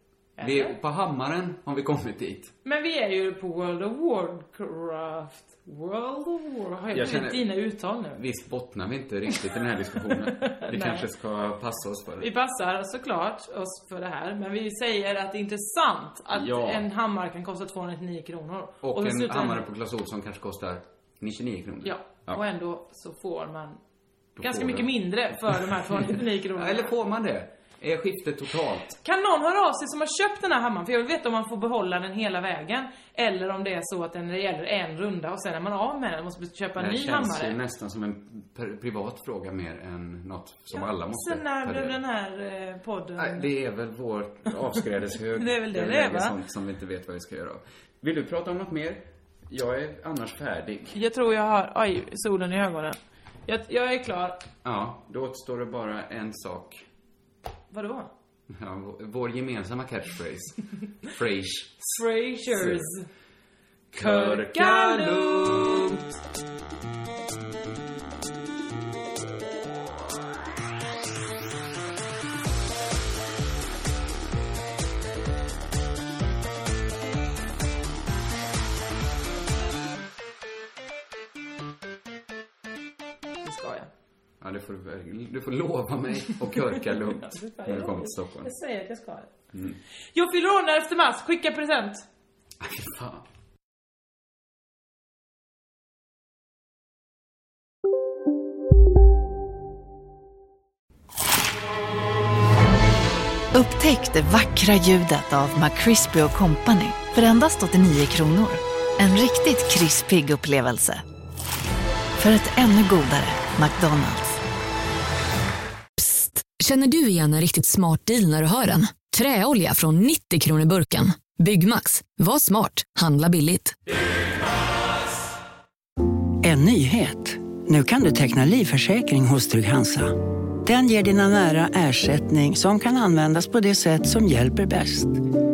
Vi är, på Hammaren har vi kommit dit. Men vi är ju på World of Warcraft. World of Warcraft. Har Jag jag, jag känner- dina uttal nu? Visst bottnar vi inte riktigt i den här diskussionen. Vi Nej. kanske ska passa oss för det. Vi passar såklart oss för det här, men vi säger att det är intressant att Ja. en hammare kan kosta 299 kronor. Och, i en slutändan- hammare på Clas Ohlson kanske kostar 99 kronor. Ja, Ja. och ändå så får man Då ganska får mycket du. mindre för de här 299 kronorna. Eller får man det? Är skiftet totalt? Kan någon höra av sig som har köpt den här hammaren? För jag vill veta om man får behålla den hela vägen. Eller om det är så att den gäller en runda och sen är man av med den och måste köpa en det ny känns hammare. ju nästan som en per- privat fråga mer än något som Ja, alla måste Sen när ta blev del av. den här eh, podden... Nej, det är väl vår avskrädeshög. Det är väl det där vi det är, lägger va? sånt som vi inte vet vad vi ska göra av. Vill du prata om något mer? Jag är annars färdig. Jag tror jag har... Oj, solen i ögonen. Jag, jag är klar. Ja, då återstår det bara en sak. Vadå? Ja, vår- vår gemensamma catchphrase. Frage. Frasers. Körka lugnt. Det ska jag. Ja, du får, du får lova mig att körka lugnt Ja, det får jag. när du kommer till Stockholm. Jag säger att jag ska. Mm. Jag fyller år den 11 mars. Skicka present. Fan. Upptäck det vackra ljudet av McCrispy Company för endast 89 kronor. En riktigt krispig upplevelse. För ett ännu godare McDonalds. Känner du igen en riktigt smart deal när du hör den? Träolja från 90 kronor burken. Byggmax, var smart, handla billigt. En nyhet. Nu kan du teckna livförsäkring hos Trygg-Hansa. Den ger dina nära ersättning som kan användas på det sätt som hjälper bäst.